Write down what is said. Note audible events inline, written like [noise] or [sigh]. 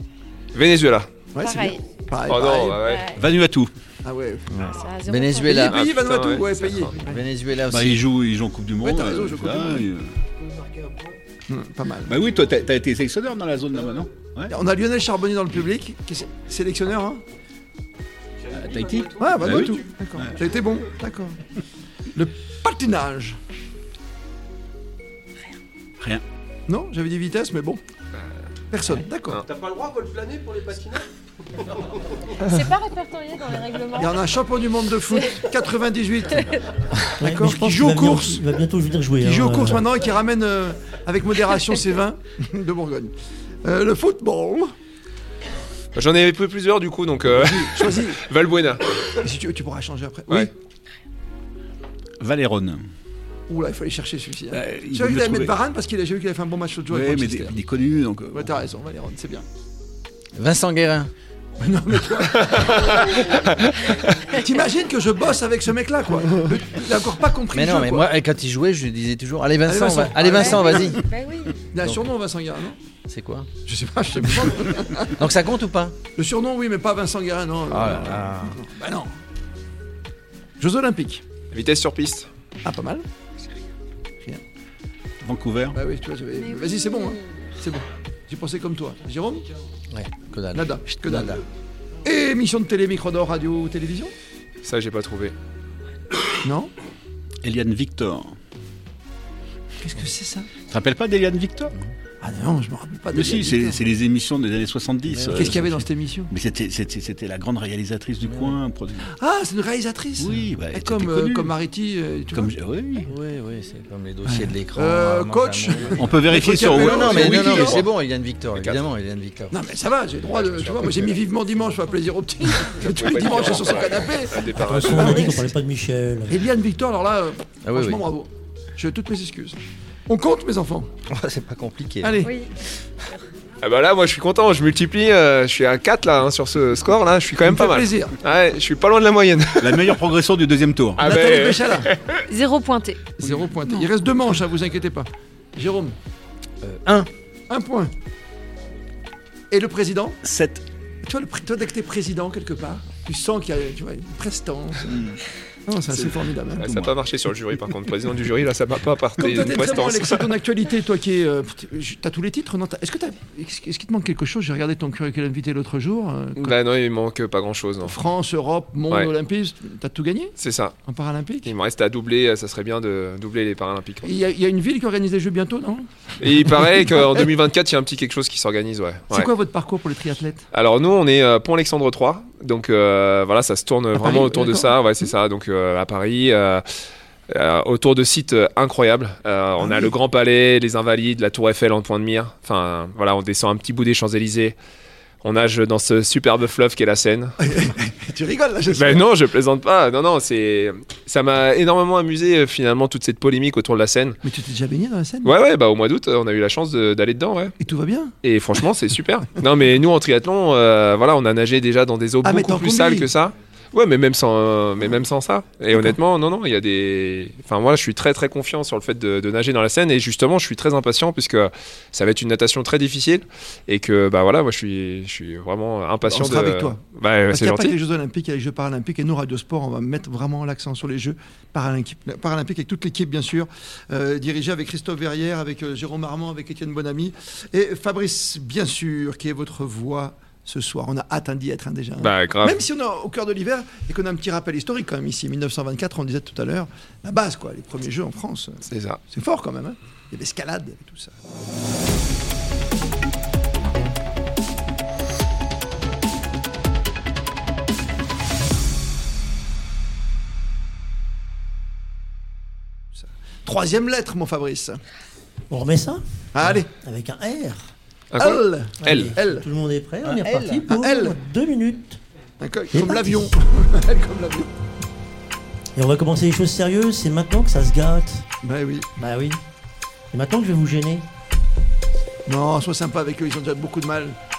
Venezuela Ouais, c'est Pareil. bien. Pareil. Oh non, pareil. bah ouais Ouais. Vanuatu. Ah ouais. Ça a zéro Venezuela. Ah, Pays, putain, Vanuatu, ouais, ouais, c'est pays. Venezuela Bah aussi. ils jouent, ils jouent en Coupe du Monde. Ouais, t'as raison, ils jouent en Coupe du ah, Monde. euh, Hum, pas mal. Bah oui, toi t'as t'as été sélectionneur dans la zone là-bas, non Ouais. On a Lionel Charbonnier dans le public, qui est sé- sélectionneur. Hein À Tahiti. ah, Bah Vanuatu. oui. D'accord. Ça a été bon. D'accord. Le patinage. Rien. Non, j'avais dit vitesse, mais bon. Euh, Personne, d'accord. point. C'est pas répertorié dans les règlements. Il y en a un champion du monde de foot, 98, Ouais, D'accord, mais je pense qui joue qu'il aux va bien- courses. Il va bientôt venir jouer. qui joue hein, aux courses euh, maintenant et qui ramène euh, avec modération ses vins [laughs] de Bourgogne. Euh, le football, J'en avais pris plusieurs du coup, donc euh, [laughs] choisis. Valbuena Et si tu, veux, tu pourras changer après. Ouais. Oui. Valérone. Oula, il fallait chercher celui-ci. hein. Ouais, Bah, il J'ai vu qu'il vaut mieux allait mettre trouver. Varane parce qu'il a j'ai vu qu'il avait fait un bon match l'autre jour. Ouais, avec mais Manchester. des- il est connu donc. euh, Ouais, t'as raison, Valéron, c'est bien. [laughs] Vincent Guérin. T'imagines que je bosse avec ce mec-là, quoi. Le- Il a encore pas compris. Mais le non, jeu, mais quoi. moi, eh, quand il jouait, je lui disais toujours Allez, Vincent, Vincent. va- allez, Vincent, Ouais. vas-y. Bah oui. Il a un surnom, Vincent Guérin, non C'est quoi Je sais pas, je sais pas. Donc ça compte ou pas [laughs] Le surnom, oui, mais pas Vincent Guérin, non. Ah là là. Bah non. Jeux Olympiques. Vitesse sur piste Ah, pas mal. Vancouver. Bah oui, tu vois, j'avais- Mais Vas-y, oui. c'est bon, hein. C'est bon. J'ai pensé comme toi. Jérôme Ouais, que dalle. Nada, chut, que dalle. Ah, Nada. Émission de télé, micro d'or, radio, télévision Ça j'ai pas trouvé Non Eliane Victor. Qu'est-ce que c'est ça Tu te rappelles pas d'Eliane Victor Ah non, je me rappelle pas. Mais de hein. si, c'est c'est les émissions des années 70. euh, Qu'est-ce qu'il y avait dans cette émission Mais c'était- c'était c'était la grande réalisatrice du coin. produ- Ah, c'est une réalisatrice. Oui, bah, elle était comme euh, connue. comme Mariti. euh, et tout. Comme, oui. Oui, oui, c'est comme les dossiers de l'écran. Euh, maman, coach. maman. On peut vérifier sur Mais Non, non, mais, C'est non, non, Wiki, mais non c'est bon, Eliane Victor, évidemment, Eliane Victor. [laughs] Non mais ça va, j'ai le droit de. Tu vois, moi j'ai mis vivement dimanche, pas plaisir au petit. Tous les pas dimanches dire. sur son canapé. Un départ. Attention, Ah, on a dit qu'on parlait pas de Michel. Eliane Victor, alors là, euh, Ah oui, franchement oui. bravo. Je toutes mes excuses. On compte mes enfants. c'est pas compliqué. Allez. Oui. Ah bah là, moi je suis content, je multiplie, euh, je suis à 4 là hein, sur ce score là, je suis quand ça me même fait pas mal. plaisir. ben, Ouais, je suis pas loin de la moyenne. la meilleure progression du deuxième tour. Ah Nathalie [laughs] bah, Béchala, Zéro pointé. zéro pointé. Il reste deux manches, hein, vous inquiétez pas. Jérôme, Euh, un. un point. Et le président 7. Toi, le, pré- toi dès que t'es président quelque part, tu sens qu'il y a tu vois, une prestance. Non, c'est assez formidable. hein. Ça n'a pas marché sur le jury par contre. Président du jury, là, ça m'a pas Comme apporté toi, une t'es très bon, prestance. Alexis, ton actualité, toi qui es. euh, pff, je- T'as tous les titres non T'as- Est-ce que t'as. Est-ce est-ce qu'il te manque quelque chose J'ai regardé ton curriculum vitae l'autre jour. euh, quand- [laughs] Bah non, il manque pas grand chose. France, Europe, monde, Ouais. Olympisme. T'as tout gagné C'est ça. en paralympique Il me reste à doubler, euh, ça serait bien de doubler les Paralympiques. Il y, a, il y a une ville qui organise les Jeux bientôt, non Et il paraît qu'en [laughs] 2024, il y a un petit quelque chose qui s'organise, ouais. C'est Ouais. quoi votre parcours pour les triathlètes Alors nous, on est euh, Pont Alexandre 3, donc euh, voilà, ça se tourne vraiment Paris, autour de d'accord. ça, ouais, c'est ça, donc euh, à Paris. euh, euh, autour de sites euh, incroyables. Euh, Ah on a le Grand Palais, les Invalides, la Tour Eiffel en point de mire. Enfin, voilà, on descend un petit bout des Champs-Élysées. On nage dans ce superbe fleuve qu'est la Seine. Ah, Tu rigoles là, je Ben non, je plaisante pas. Non, non, c'est ça m'a énormément amusé euh, finalement toute cette polémique autour de la Seine. Mais tu t'es déjà baigné dans la Seine Ouais, ouais, bah au mois d'août, euh, on a eu la chance de- d'aller dedans, ouais. Et tout va bien Et franchement, c'est super. Non, mais nous en triathlon, euh, voilà, on a nagé déjà dans des eaux Ah, mais beaucoup t'en plus combi. sales que ça. Ouais, mais même sans, euh, mais même sans ça. Et honnêtement, non, non, il y a des. Enfin, moi, je suis très, très confiant sur le fait de, de nager dans la Seine. Et justement, je suis très impatient puisque ça va être une natation très difficile et que, bah voilà, moi, je suis, je suis vraiment impatient On sera de. avec toi. Bah, euh, Parce c'est qu'il n'y a pas gentil. que les Jeux Olympiques, il y a les Jeux Paralympiques. Et nous, Radio Sport, on va mettre vraiment l'accent sur les Jeux Paralympiques, Paralympiques avec toute l'équipe, bien sûr, euh, dirigée avec Christophe Verrière, avec euh, Jérôme Armand, avec Étienne Bonamy. Et Fabrice, bien sûr, qui est votre voix ce soir. On a hâte hein, d'y être hein, déjà. hein. Bah, grave. Même si on est au cœur de l'hiver et qu'on a un petit rappel historique quand même ici, 1924, on disait tout à l'heure, la base quoi, les premiers jeux en France. C'est ça. C'est fort quand même, hein. il y avait escalade et tout ça. Ça. Troisième lettre, mon Fabrice. Ah, On remet ça Allez, avec un R. Un Ah, quoi L. Elle. Allez, Elle. Tout le monde est prêt, on Un est L. reparti pour Un L. deux minutes. D'accord, C'est Comme parti. l'avion. Elle [laughs] comme l'avion. Et on va commencer les choses sérieuses, c'est maintenant que ça se gâte. Bah oui. Bah oui. Et maintenant que je vais vous gêner. Non, sois sympa avec eux, ils ont déjà beaucoup de mal.